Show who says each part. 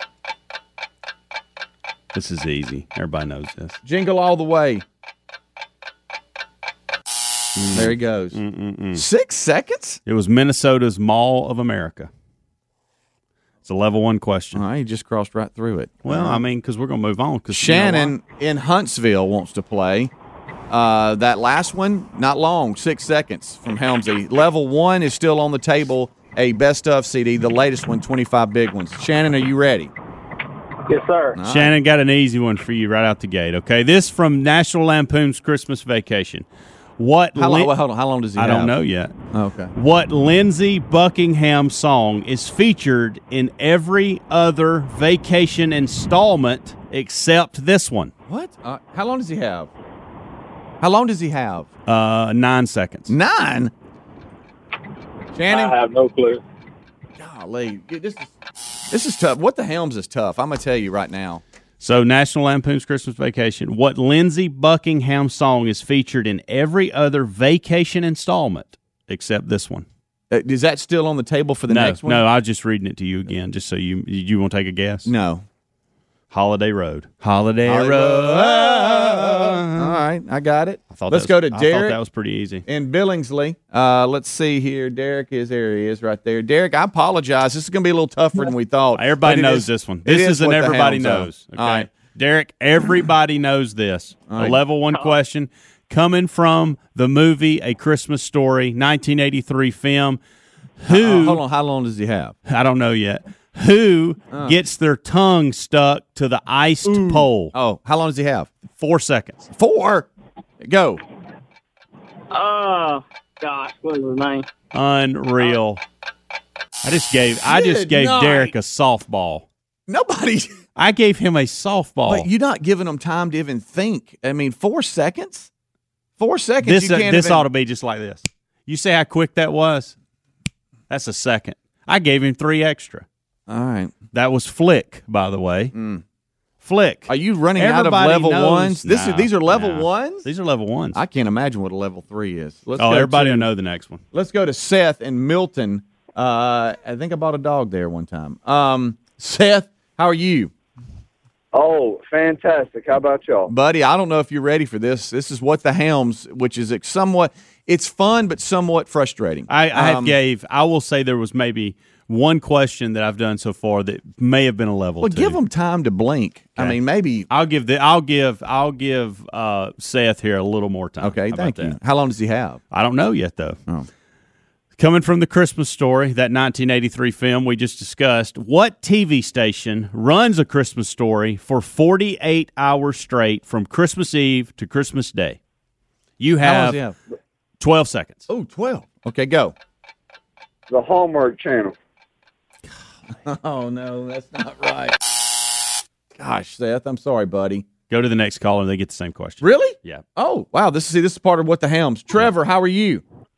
Speaker 1: This is easy. Everybody knows this.
Speaker 2: Jingle all the way. There he goes. Six seconds.
Speaker 1: It was Minnesota's Mall of America. It's a level one question.
Speaker 2: All right, you just crossed right through it.
Speaker 1: Well, I mean, because we're going to move on. Because
Speaker 2: Shannon in Huntsville wants to play. Uh, that last one, not long, six seconds from Helmsy. Level one is still on the table. A best of CD, the latest one, 25 big ones. Shannon, are you ready?
Speaker 3: Yes, sir.
Speaker 1: Shannon got an easy one for you right out the gate. Okay, this from National Lampoon's Christmas Vacation. What?
Speaker 2: How long?
Speaker 1: Lin-
Speaker 2: Wait, hold on. How long does he?
Speaker 1: I don't
Speaker 2: have?
Speaker 1: know yet.
Speaker 2: Okay.
Speaker 1: What Lindsey Buckingham song is featured in every other vacation installment except this one?
Speaker 2: What? Uh, how long does he have? How long does he have?
Speaker 1: Uh, nine seconds.
Speaker 2: Nine.
Speaker 3: I
Speaker 2: Shannon,
Speaker 3: have no clue.
Speaker 2: golly, dude, this is This is tough. What the helms is tough. I'm gonna tell you right now.
Speaker 1: So, National Lampoon's Christmas Vacation. What Lindsey Buckingham song is featured in every other vacation installment except this one?
Speaker 2: Uh, Is that still on the table for the
Speaker 1: no,
Speaker 2: next one?
Speaker 1: no, I was just reading it to you again, just so you you want to take a guess.
Speaker 2: no.
Speaker 1: Holiday Road. Holiday, Road.
Speaker 2: All right, I got it.
Speaker 1: I thought
Speaker 2: Let's
Speaker 1: that was-
Speaker 2: go to
Speaker 1: I thought
Speaker 2: Derek
Speaker 1: that was pretty easy.
Speaker 2: in Billingsley. Uh, let's see here. Derek is there. He is right there. Derek, I apologize. This is going to be a little tougher than we thought.
Speaker 1: Everybody
Speaker 2: but it
Speaker 1: knows
Speaker 2: is-
Speaker 1: this one.
Speaker 2: it
Speaker 1: This is an
Speaker 2: what the
Speaker 1: everybody
Speaker 2: hounds are.
Speaker 1: knows. Okay.
Speaker 2: All right.
Speaker 1: Derek, everybody knows this. A
Speaker 2: right.
Speaker 1: level one question coming from the movie A Christmas Story, 1983 film.
Speaker 2: Uh,
Speaker 1: Who,
Speaker 2: hold on. How long does he have?
Speaker 1: I don't know yet, who
Speaker 2: Uh.
Speaker 1: gets their tongue stuck to the iced pole?
Speaker 2: Oh, how long does he have?
Speaker 1: Four seconds.
Speaker 2: Four. Go.
Speaker 3: Oh, gosh, what is his name?
Speaker 1: Unreal. I just gave I just
Speaker 2: Good
Speaker 1: gave
Speaker 2: night.
Speaker 1: Derek a softball.
Speaker 2: Nobody.
Speaker 1: I gave him a softball.
Speaker 2: But you're not giving them time to even think. I mean, four seconds. Four seconds.
Speaker 1: this uh,
Speaker 2: you can't
Speaker 1: this
Speaker 2: even,
Speaker 1: ought to be just like this. You see how quick that was? That's a second. I gave him three extra.
Speaker 2: All right.
Speaker 1: That was Flick, by the way. Flick.
Speaker 2: Mm. Are you running out
Speaker 1: Everybody
Speaker 2: of level
Speaker 1: knows-
Speaker 2: ones? This
Speaker 1: Nah,
Speaker 2: is, these are level
Speaker 1: nah.
Speaker 2: ones.
Speaker 1: These are level ones.
Speaker 2: I can't imagine what a level three is. Let's
Speaker 1: oh,
Speaker 2: go
Speaker 1: everybody
Speaker 2: to-
Speaker 1: will know the next one.
Speaker 2: Let's go to Seth in Milton. Uh, I think I bought a dog there one time. Um, Seth, how are you,
Speaker 3: Oh, fantastic. How about y'all?
Speaker 2: buddy? I don't know if you're ready for this. This is what the Helms, which is ex- somewhat. It's fun, but somewhat frustrating.
Speaker 1: I, I
Speaker 2: Um,
Speaker 1: have gave. I will say there was maybe one question that I've done so far that may have been a level.
Speaker 2: Well,
Speaker 1: two.
Speaker 2: give them time to blink. I
Speaker 1: Okay.
Speaker 2: mean, maybe.
Speaker 1: I'll give the. I'll give. I'll give uh, Seth here a little more time. How
Speaker 2: Okay,
Speaker 1: about
Speaker 2: thank you.
Speaker 1: that?
Speaker 2: How long does he have?
Speaker 1: I don't know yet though.
Speaker 2: Oh.
Speaker 1: Coming from the Christmas story, that 1983 film we just discussed, what TV station runs a Christmas story for 48 hours straight from Christmas Eve to Christmas Day? You
Speaker 2: How long does
Speaker 1: have,
Speaker 2: he have?
Speaker 1: 12 seconds.
Speaker 2: Oh, 12. Okay, go.
Speaker 3: The Hallmark Channel.
Speaker 2: Oh no, that's not right. Gosh, Seth, I'm sorry, buddy.
Speaker 1: Go to the next caller and they get the same question.
Speaker 2: Really?
Speaker 1: Yeah.
Speaker 2: Oh, wow. This is see, this is part of what the helms. Trevor, how are you?